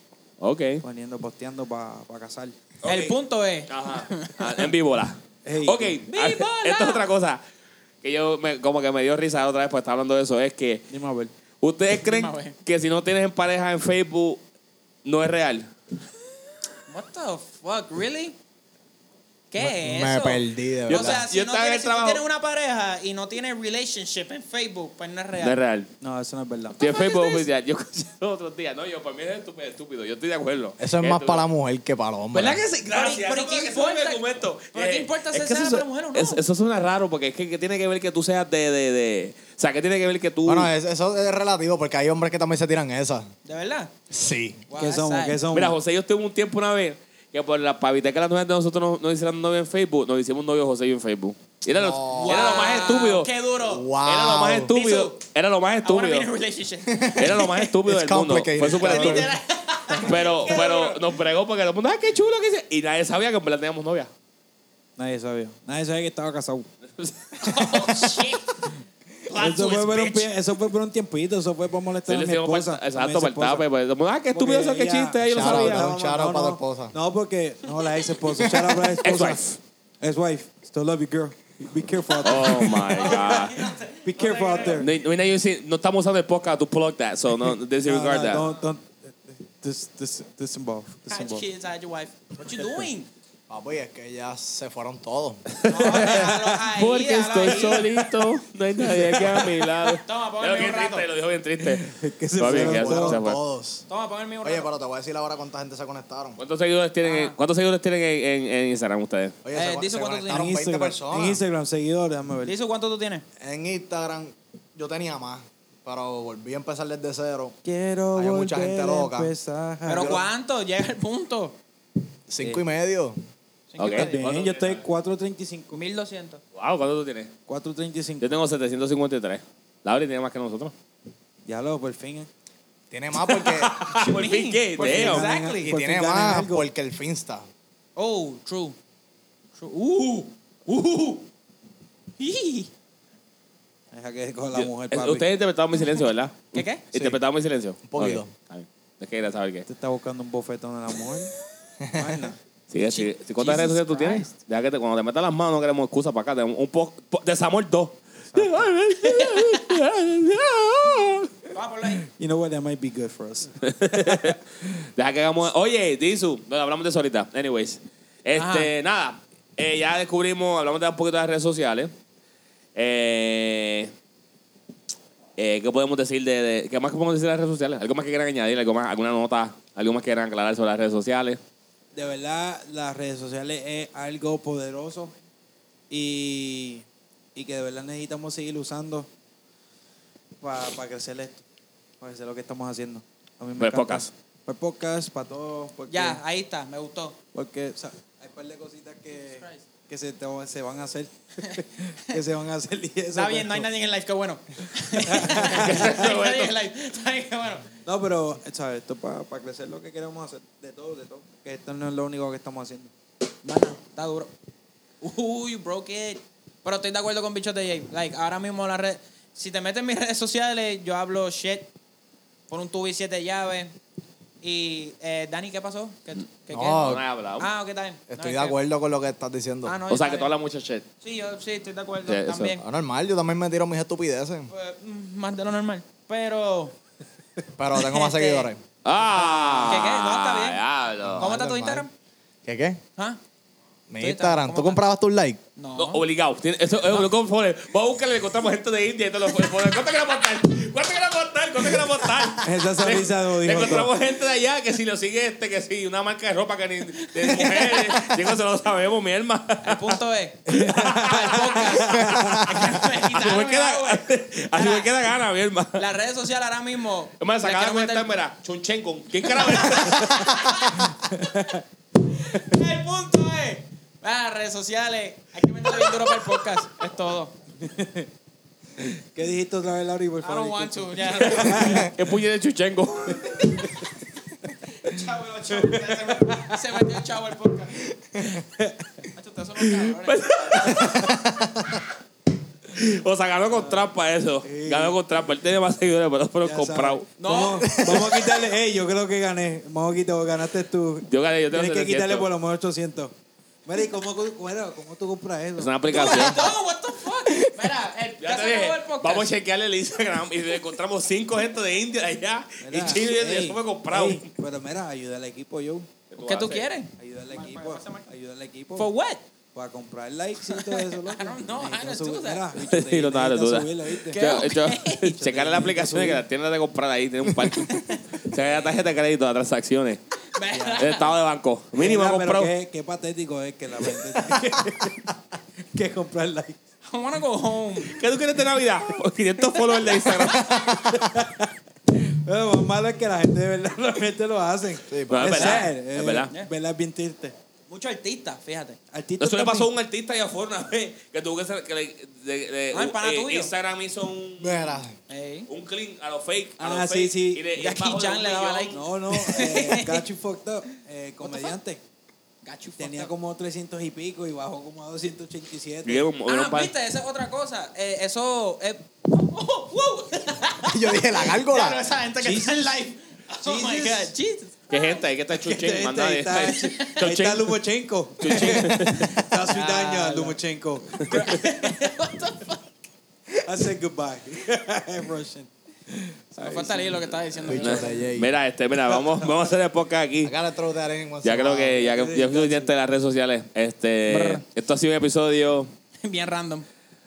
ok. Poniendo, posteando para casar. El punto es... Ajá. Ah, En víbora. Ey. ok. Víbora. Esto es otra cosa que yo me- como que me dio risa otra vez por estar hablando de eso. Es que Dime a ver. ustedes creen Misma vez. que si no tienes en pareja en Facebook no es real. What the fuck, really? ¿Qué Me- es me eso? perdí, de O verdad. sea, si, Yo no estaba en tienes, el si tú trabajo- tienes una pareja y no tienes relationship en Facebook, pues no es real. No es real. No, eso no es verdad. Tiene fuck is Facebook this? oficial. Yo escuché los otros días. No, yo, para mí es estúpido, estúpido. Yo estoy de acuerdo. Eso es más para la mujer que para el hombre. ¿Verdad que sí? Claro, Gracias, pero eso ¿qué es lo que son importa? argumentos. ¿Pero qué Eh, importa si es que sea eso- para mujer o no? es- eso suena raro porque es que, que tiene que ver que tú seas de, de, de- O sea, que tiene que ver que tú. Bueno, es- eso es relativo porque hay hombres que también se tiran esa. ¿De verdad? Sí. Wow, ¿Qué somos? that's ¿Qué sad. somos? Mira, José, yo estuve un tiempo una vez que por la para evitar que las novias de nosotros nos, nos hicieran novio en Facebook, nos hicimos novio José y yo en Facebook. Y Era, No. lo, era lo más Wow, estúpido. ¡Qué duro! Wow. Era lo más Me estúpido. too. Era lo más I wanna be in a estúpido. relationship. Era lo más estúpido It's del mundo. complicated. Fue súper Literal. estúpido. Pero, pero nos bregó porque todo el mundo, ¡ay, qué chulo que hice! Y nadie sabía que en verdad teníamos novia. Nadie sabía. Nadie sabía que estaba casado. oh, shit. Plot Eso twist, fue, por un, bitch. pie- eso fue por un tiempito. Eso fue para molestar Ah, Sí, le a mi hicimos esposa. para- a mi exacto, para el esposa. tape. Pues, todo el mundo, ¡ay, qué estúpido Porque eso, qué ella- chiste! Yo no Shout out, sabía. Un shout out para tu esposa. No, porque no, la ex esposa. Shout out para la esposa. Ex-wife. Ex wife. Still love you, girl. Be careful out there. Oh my God. Be careful out there. No, no, no, sí, no estamos usando el podcast to plug that, so no, No, disregard no, that. don't, don't. Dis, dis, disinvolve. Hide your Disinvolve. kids, hide your wife. What you doing? Papi, es que ya se fueron todos. No, déjalo ahí, Porque déjalo estoy ahí. solito, no hay nadie aquí a mi lado. Toma, ponme Lo dijo bien un rato. triste, lo dijo bien triste. que se Está bien, fueron ya se- todos. Se se fueron fue. todos. Toma, pon el mío un Oye, rato. pero te voy a decir ahora cuánta gente se conectaron. ¿Cuántos seguidores tienen, en- ¿cuántos seguidores tienen en, en- en Instagram ustedes? Oye, Eh, se, dice se cuánto conectaron En 20 Instagram, en personas. Instagram, seguidores, déjame ver. Liso, ¿cuánto tú tienes? En Instagram yo tenía más, pero volví a empezar desde cero. Quiero Hay mucha volver gente a loca. empezar. ¿Pero cuánto? Llega el punto. Cinco y medio. Cinco Ok. y medio. Bien, yo estoy 435. 1200. Wow, ¿cuántos tú tienes? 435. Yo tengo 753. Laura tiene más que nosotros. Ya lo, por fin. eh. Tiene más porque. Por fin, ¿qué? Por fin, Damn. Exactly. y Por fin tiene ganan más algo. porque el Finsta. Oh, true. True. Uh, uh. Ih. Deja que con la mujer, Eh, papi. Ustedes interpretaron mi silencio, ¿verdad? ¿Qué, qué? Interpretaron mi silencio. Un poquito. Es que quería saber qué. Te está buscando un bofetón a la mujer. Imagina. Sigue, sigue. Si- ¿Cuántas redes sociales Jesus tú tienes? Christ. Deja que te- cuando te metas las manos no queremos excusa para acá. Tenemos un poco... Desamor 2. Va, ponlo ahí. You know what? That might be good for us. Deja que hagamos. Oye, Dizu, no, hablamos de eso ahorita. Anyways, este, nada, eh, ya descubrimos, hablamos de un poquito de las redes sociales. Eh, eh, ¿Qué podemos decir de, de- ¿Qué más podemos decir de las redes sociales? ¿Algo más que quieran añadir? ¿Algo más, ¿Alguna nota? ¿Algo más que quieran aclarar sobre las redes sociales? de verdad las redes sociales es algo poderoso y, y que de verdad necesitamos seguir usando para crecer esto, para crecer lo que estamos haciendo. A mí me Para el encanta. podcast. Para el podcast, para todos, porque, Ya, ahí está, me gustó. porque o sea, hay un par de cositas que, que se, te- se van a hacer, que se van a hacer y eso, pues, Está bien, no hay pero- nadie en el live, qué bueno. no hay nadie en el live, está bien, qué bueno. No, pero, ¿sabes? Esto para crecer lo que queremos hacer, de todo, de todo, que esto no es lo único que estamos haciendo. Mano, está duro. Uy, you broke it. Pero estoy de acuerdo con Bichote J. Like, ahora mismo la red. Si te metes en mis redes sociales, yo hablo shit por un tubo y siete llaves. Y, eh, Dani, ¿qué pasó? ¿Qué, qué, qué? No, No he hablado. Ah, ok, está bien. No, Estoy es de que- acuerdo con lo que estás diciendo. Ah, no, o sea, está que tú bien. hablas mucho shit. Sí, yo sí, estoy de acuerdo Sí, eso. también. Ah, normal, yo también me tiro mis estupideces. Pues, mm, más de lo normal. Pero, Pero tengo más Este- seguidores. ¡Ah! ¿Qué, qué? No, está bien. diablo. ¿cómo está tu normal. Instagram? ¿Qué qué? ¿Ah? Mi Twitter, Instagram. ¿Tú ¿cómo comprabas tus likes? No. No, oh. obligado. Tiene- eso es lo que pone. Vamos a buscarle, le contamos gente de India y te lo pone. ¿Cuánto quiero aportar? ¿Cuánto quiero aportar? ¿Cuánto quiero aportar? Esa sonrisa Le- lo le dijo encontramos gente de allá que si lo sigue este, que si una marca de ropa que ni de mujeres. Chicos, se lo sabemos, mi hermano. El punto es. el podcast. Me Así quitaron me el queda, agua. así me queda gana, mi hermano. Las redes sociales ahora mismo. Es más, le sacaba de quiero conectar, meter- mira, Chunchengon. ¿Quién carajo es? El punto es. ah, Las redes sociales. Hay que meterle bien duro para el podcast. Es todo. ¿Qué dijiste otra vez, Lauri, por I favor? don't want to. Ya. ¿Qué puñe de Chunchengon? Chavo, chavo, ya se me- Se metió el chavo el podcast. Macho, ustedes son los cabrones. O sea, ganó con trampa eso. Ganó con trampa. Él tiene más seguidores, pero fueron Ya comprados. sabes. No. Vamos, vamos a quitarle. Ey, yo creo que gané. Vamos a quitar, ganaste tú. Yo gané, yo tengo Tienes que quitarle 700. por lo menos 800. Mira, ¿y cómo, cu- bueno, cómo tú compras eso? Es una aplicación. No, what the fuck. Mira, el, Ya ya te se dije, acabó el podcast. vamos a chequearle el Instagram y le encontramos cinco gente de India allá Mira, y Chile y ey, eso fue comprado. ey, pero mira, ayuda al equipo, yo. ¿Qué tú quieres? Ayuda al equipo. Ayuda al equipo. ¿For what? para comprar likes y todo eso. loco. I don't know Necesito how to do subir- Mira, that. Sí, bicho, no, necesito nada, duda. subirlo, ¿viste? ¿Qué? Yo- Ok. yo- Checar las aplicaciones que las tiendas de comprar ahí, tiene un par. Se ve la tarjeta de crédito, las transacciones, ¿Verdad? el estado de banco. Mínimo ha Mira, pero comprado. Qué, qué patético es que la gente tiene que- que comprar likes. I wanna go home. ¿Qué tú quieres de Navidad? 500 followers de Instagram. Pero lo más malo es que la gente de verdad realmente lo hacen. pero es verdad, sad, es eh, verdad. es bien triste. Muchos artistas, fíjate. Artistas Eso le también. pasó a un artista allá afuera una vez que tuvo que ser. Que le, de- de- Ah, el pana eh, tuyo. Instagram hizo un, Mira, Ey. un clean a los fake. A Ah, los sí, fake, sí. Y le, y Jackie bajó de Chan un le daba millón. like. No, no, eh, got you fucked up. Eh, comediante. Got you Tenía fucked up. como 300 y pico y bajó como a 287. Yo llevo un- Ah, un par- viste, esa es otra cosa. Eh, eso es. Oh, wow. yo dije la Ya, pero gárgola. esa gente que está en live. Oh my Jesus. God, Jesus. ¿Qué gente? Ahí que está Chuchín. Manda ahí de Este este? está, ahí está Lumochenko. Está su Ah, daño a Lumochenko. I said goodbye. Russian. Se me falta leer lo que estaba diciendo. Bicho. Chuchín. Mira, este, mira, vamos, vamos a hacer el podcast aquí. I gotta throw that in once Ya in a creo while. que ya, que- ya fui suficiente de las redes sociales. Este, Brr. esto ha sido un episodio Bien random.